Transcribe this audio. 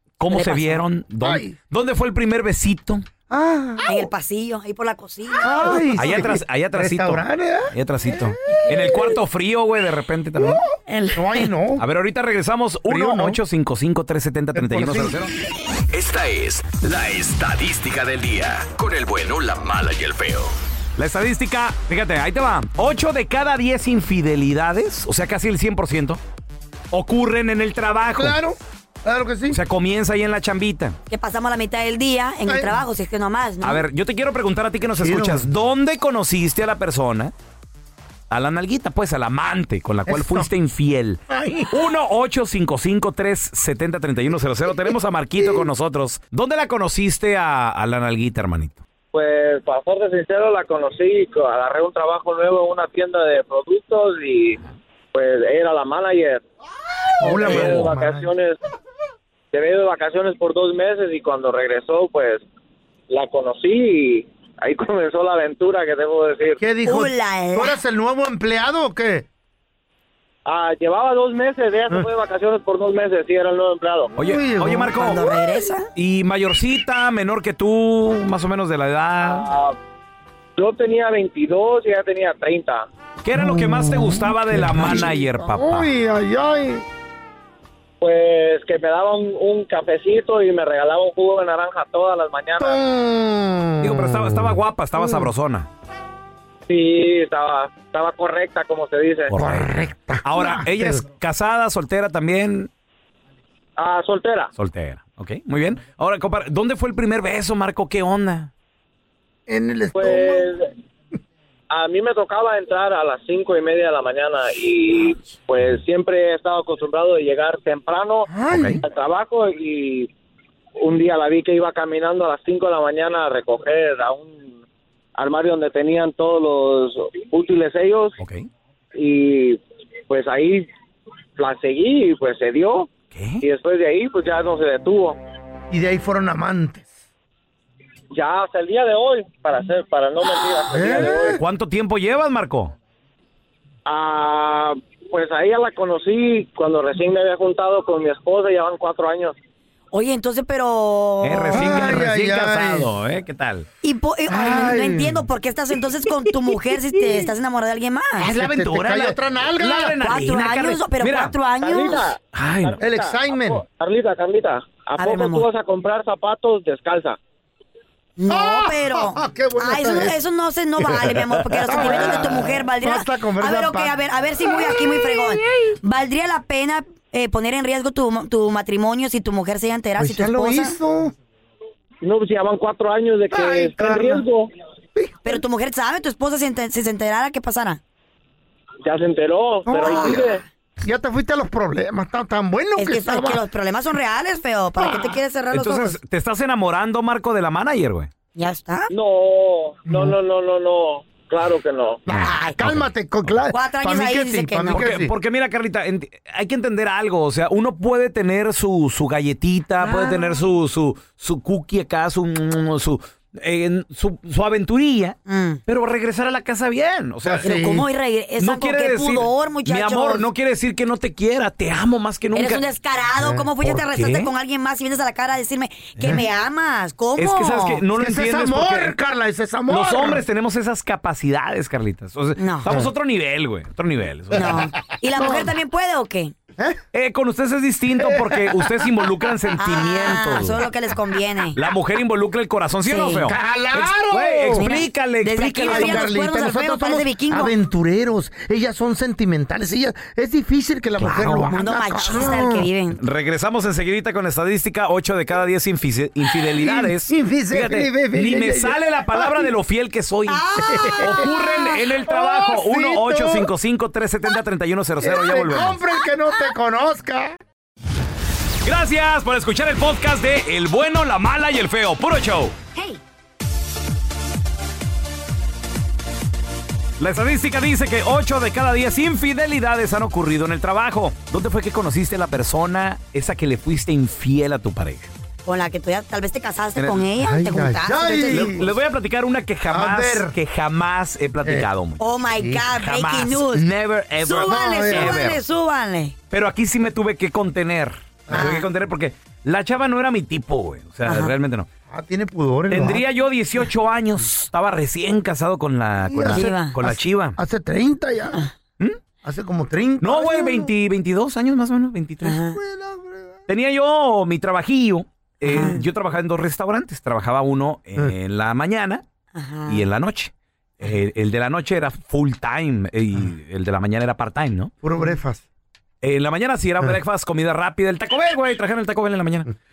¿Cómo ¿Qué se pasó? vieron? ¿Dónde, Ay. dónde fue el primer besito? En el pasillo, ahí por la cocina. allá atrás, allá atrásito. Restaurante, ¿eh? Allá atrásito. En el cuarto frío, güey, de repente también. Ay, no. A ver, ahorita regresamos. 1-855-370-3100. Esta es la estadística del día. Con el bueno, la mala y el feo. La estadística, fíjate, ahí te va. 8 de cada 10 infidelidades, o sea, casi el 100%, ocurren en el trabajo. Claro, claro que sí. O sea, comienza ahí en la chambita. Que pasamos la mitad del día en el trabajo, si es que no más, ¿no? A ver, yo te quiero preguntar a ti que nos Sí, escuchas, ¿dónde conociste a la persona? A la nalguita, pues, al amante con la cual fuiste infiel. 1-855-370-3100. Tenemos a Marquito con nosotros. ¿Dónde la conociste a, a la nalguita, hermanito? Pues, para ser sincero, la conocí, co- agarré un trabajo nuevo en una tienda de productos y pues era la manager. Hola, me de vacaciones, se había ido de vacaciones por dos meses y cuando regresó, pues la conocí y ahí comenzó la aventura que debo decir. ¿Qué dijo? eh. ¿Tú eres el nuevo empleado o qué? Ah, llevaba dos meses, ella se fue de vacaciones por dos meses y era el nuevo empleado. Oye, oye Marco. ¿Y mayorcita, menor que tú, más o menos de la edad? Ah, yo tenía 22 y ella tenía 30. ¿Qué era lo que más te gustaba de la manager, papá? Mm, Uy, ay, ay. Pues que me daba un, un cafecito y me regalaba un jugo de naranja todas las Mm. mañanas. Digo, pero estaba, estaba guapa, estaba sabrosona. Sí, estaba, estaba correcta, como se dice. Correcta. Ah, Ahora, ¿ella es casada, soltera también? Ah, soltera. Soltera, ok, muy bien. Ahora, compadre, ¿dónde fue el primer beso, Marco? ¿Qué onda? En el Pues a mí me tocaba entrar a las cinco y media de la mañana y pues siempre he estado acostumbrado de llegar temprano al trabajo y un día la vi que iba caminando a las cinco de la mañana a recoger a un armario donde tenían todos los útiles ellos y pues ahí la seguí y pues se dio y después de ahí pues ya no se detuvo Y de ahí fueron amantes. ya hasta el día de hoy para ser para no mentir hasta el día de ¿Eh? hoy ¿Cuánto tiempo llevas, Marco? Ah, pues a ella la conocí cuando recién me había juntado con mi esposa, ya van cuatro años. Oye, entonces, pero. Eh, recién recién ay, ay. casado, ¿eh? ¿Qué tal? Y po- y- ay, no- no, Ay. entiendo por qué estás entonces con tu mujer si te estás enamorada de alguien más. Ah, Es la aventura, la- la adrenalina, Cuatro años, Carmen. pero Mira. cuatro años. Carlita, Ay, no. Carlita, ¿a po- Carlita, Carlita, ¿a, ver, poco mi tú vas a comprar zapatos descalza? No, pero. Ah, eso, está. eso no se no vale, mi amor, porque los sentimientos de tu mujer valdría. Basta con ver a ver, la ok, pan. a ver, a ver si muy aquí muy fregón. ¿Valdría la pena eh, poner en riesgo tu, tu matrimonio si tu mujer se iba a enterar, si tu esposa? No, pues ya van cuatro años de que está en riesgo. Pero tu mujer sabe, tu esposa, si, ente- si se enterara, ¿qué pasara? Ya se enteró, pero ahí Ah. sigue. Ya te fuiste a los problemas, tan, tan bueno Es que, que, es estaba. que los problemas son reales, feo. ¿Para qué te quieres cerrar los Entonces, ojos? ¿te estás enamorando, Marco, de la manager, güey? Ya está. No, no, no, no, no, no. Claro que no. cálmate, con cla- Cuatro pa' años mí ahí que dice sí, que pa' mí no. que Porque, sí. porque mira, Carlita, enti- hay que entender algo. O sea, uno puede tener su, su galletita, puede tener su, su, su cookie acá, su, su, eh, su, su aventurilla, Mm. pero regresar a la casa bien. O sea, Pero ¿cómo y regresar? ¿Con qué pudor, Mi muchachos? amor, no quiere decir que no te quiera. Te amo más que nunca. Eres un Eh, descarado. ¿Cómo fuiste te ¿Por arrastraste qué? con alguien más y vienes a la cara a decirme que ¿Eh? me amas? ¿Cómo? Es que sabes que no lo Es que ese entiendes. amor, porque Carla, ese es amor. Los hombres tenemos esas capacidades, Carlitas. O sea, No. Estamos otro nivel, güey. Otro nivel. O sea, No. ¿Y la mujer también puede o qué? eh, con ustedes es distinto porque ustedes involucran sentimientos. Ah, solo lo que les conviene. La mujer involucra el corazón, ¿sí, o no, Sí. feo? ¡Claro! Ex- güey, explícale, Mira, desde aquí explícale. le habían los cuernos al feo, parece vikingo. aventureros, ellas son sentimentales, ellas, es difícil que la mujer lo haga. mundo machista el que viven. Regresamos enseguidita con estadística 8 de cada 10 infici- infidelidades. Infici- Fíjate, ni me sale la palabra de lo fiel que soy. Ah. Ocurren en el trabajo. Osito. 1-855-370-3100. Ya Este volvemos. hombre que no te conozca. Gracias por escuchar el podcast de El Bueno, La Mala y El Feo. Puro show. La estadística dice que 8 de cada 10 infidelidades han ocurrido en el trabajo. ¿Dónde fue que conociste a la persona esa que le fuiste infiel a tu pareja? Con la que tú ya tal vez te casaste En el- con ella, Ay, te ay, juntaste. ay. te- Le- les voy a platicar una que jamás, ver. que jamás he platicado. Eh. mucho. Oh, my God, breaking Jamás. news. Never, ever, súbanle, ever. súbanle, súbanle. Pero aquí sí me tuve que contener. Me tuve que contener porque la chava no era mi tipo, güey. O sea, realmente no. Ah, tiene pudor. Eh. el Tendría yo 18 años. Estaba recién casado con la, con la, Hace- con la hace- chiva. Hace 30 ya. Hace como 30. No, güey, 20, 22 años más o menos, 23. Tenía yo mi trabajillo. eh, yo trabajaba en dos restaurantes. Trabajaba uno Ah. en la mañana y en la noche. Eh, el de la noche era full time eh, y el de la mañana era part time, ¿no? Ah. Puro Ah. brefas. En la mañana sí era breakfast, comida rápida, el Taco Bell, güey, trajeron el Taco Bell en la mañana.